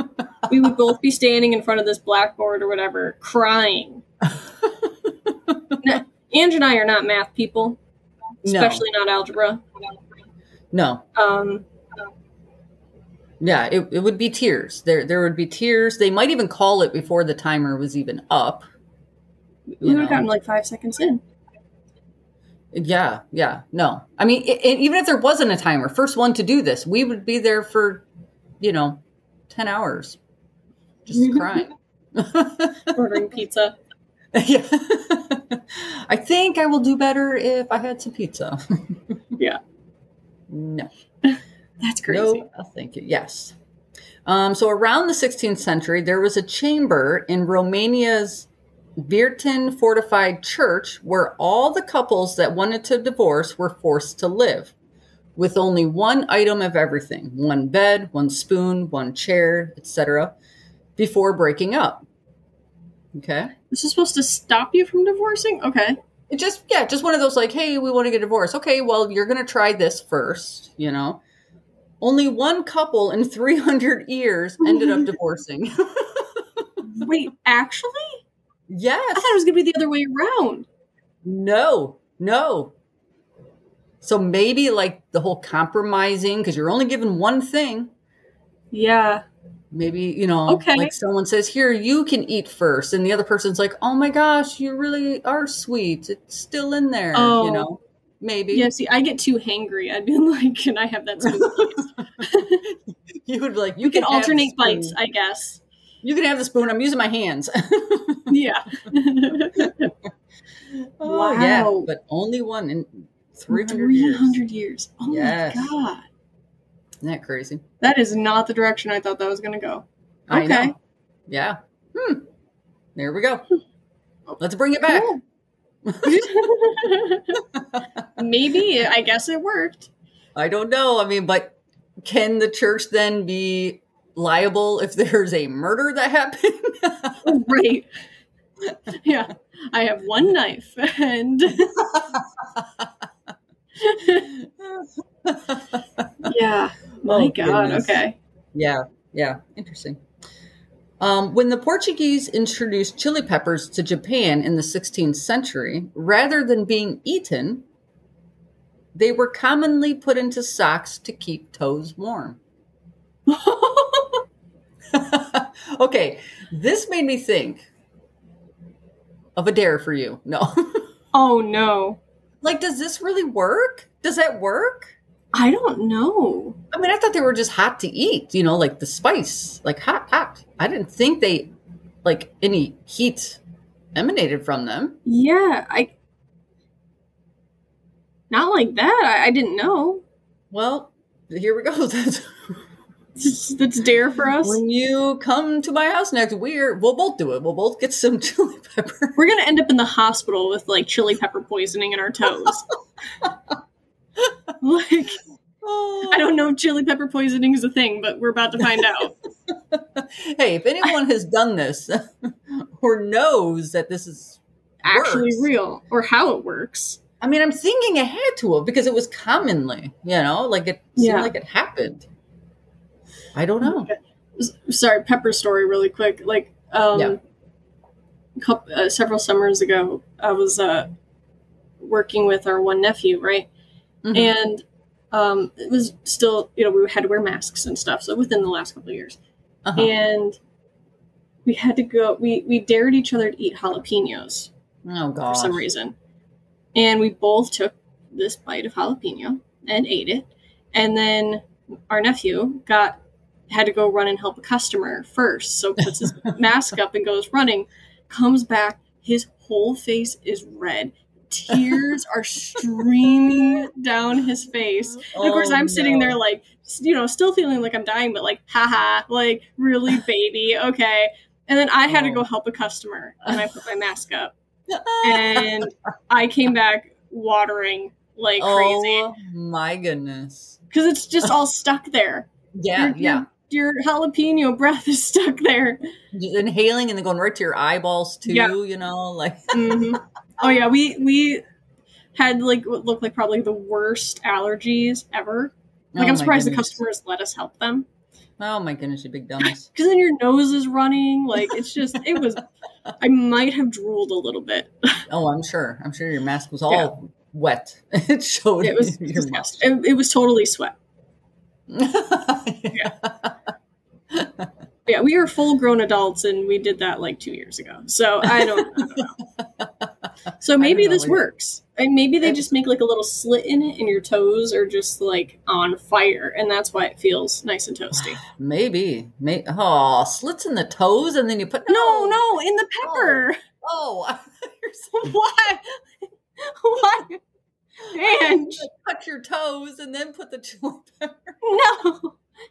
We would both be standing in front of this blackboard or whatever, crying. now, Ange and I are not math people, especially not algebra. No. Um, No. Yeah, it, it would be tears. There there would be tears. They might even call it before the timer was even up. we You would know. have gotten like five seconds in. Yeah, yeah. No. I mean, i and even if there wasn't a timer, first one to do this, we would be there for, you know, 10 hours just crying. ordering pizza. yeah. I think I will do better if I had some pizza. Yeah. No. That's crazy. No, oh, thank you. Yes. Um, so around the 16th century, there was a chamber in Romania's Virtin fortified church where all the couples that wanted to divorce were forced to live with only one item of everything one bed, one spoon, one chair, etc., before breaking up. Okay. This is supposed to stop you from divorcing? Okay. It just yeah, just one of those like, hey, we want to get divorced. Okay, well, you're gonna try this first, you know. Only one couple in 300 years ended up divorcing. Wait, actually? I yes. thought it was going to be the other way around. No. No. So maybe like the whole compromising because you're only given one thing. Yeah. Maybe you know, Okay. like someone says, "Here, you can eat first. and the other person's like, "Oh my gosh, you really are sweet. It's still in there." Oh. You know, maybe Yeah, see, I get too hangry. I'd be like, can I have that spoon? you would like you we can have alternate spoon. bites, I guess. You can have the spoon. I'm using my hands. Yeah. Oh, yeah, Wow. but only one in 300 years. 300 years. Oh Yes. my God. Isn't that crazy? That is not the direction I thought that was going to go. I Okay. know. Yeah. Hmm. There we go. Let's bring it back. Cool. Maybe. I guess it worked. I don't know. I mean, but can the church then be liable if there's a murder that happened? right. Yeah. I have one knife and yeah. My Oh, God. goodness. Okay. Yeah, yeah, interesting. Um, when the Portuguese introduced chili peppers to Japan in the 16th century, rather than being eaten, they were commonly put into socks to keep toes warm. okay, this made me think of a dare for you. No. oh no. like, does this really work? Does that work? I don't know. I mean, I thought they were just hot to eat, you know, like the spice, like hot, hot. I didn't think they, like, any heat emanated from them. Yeah, I not like that. I, I didn't know. Well, here we go. That's- That's that's dare for us. when you come to my house next, we're we'll both do it. We'll both get some chili pepper. We're gonna end up in the hospital with like chili pepper poisoning in our toes. like Oh. I don't know if chili pepper poisoning is a thing, but we're about to find out. Hey, if anyone has done this or knows that this is, Actually Works. real or how it works. I mean, I'm thinking it had to have because it was commonly, you know, like it seemed Yeah. like it happened. I don't know. S- sorry, Pepper story really quick. Like, um, Yeah. coup uh, several summers ago, I was uh, working with our one nephew, right? Mhm. And um, it was still, you know, we had to wear masks and stuff. So within the last couple of years, Uh-huh. and we had to go. We we dared each other to eat jalapenos Oh god. for some reason. And we both took this bite of jalapeno and ate it. And then our nephew got had to go run and help a customer first. So puts his mask up and goes running, comes back, his whole face is red. Tears are streaming down his face. And of course, Oh, I'm sitting no. there like, s- you know, still feeling like I'm dying, but like, haha, like, really, baby, okay. And then I had to Oh. go help a customer, and I put my mask up, and I came back watering like crazy Oh my goodness. because it's just all stuck there. Yeah, Your- yeah. Your jalapeno breath is stuck there. Just inhaling and then going right to your eyeballs too, Yeah. you know, like hmm Oh yeah, we we had like what looked like probably the worst allergies ever. Like Oh my I'm surprised the goodness. customers let us help them Oh my goodness, you big dummies. because then your nose is running. Like it's just it was. I might have drooled a little bit. Oh, I'm sure. I'm sure your mask was all Yeah. wet. It showed It was in your mouth. disgusting. It, it was totally sweat. yeah. Yeah, we are full grown adults, and we did that like two years ago. So I don't, I don't know. So maybe know this either. works. And maybe they I- just make like a little slit in it, and your toes are just like on fire, and that's why it feels nice and toasty. Maybe. May- oh, slits in the toes and then you put No, no, in the No. pepper. Oh, you're so Why? Why? And cut your toes and then put the chili pepper. no.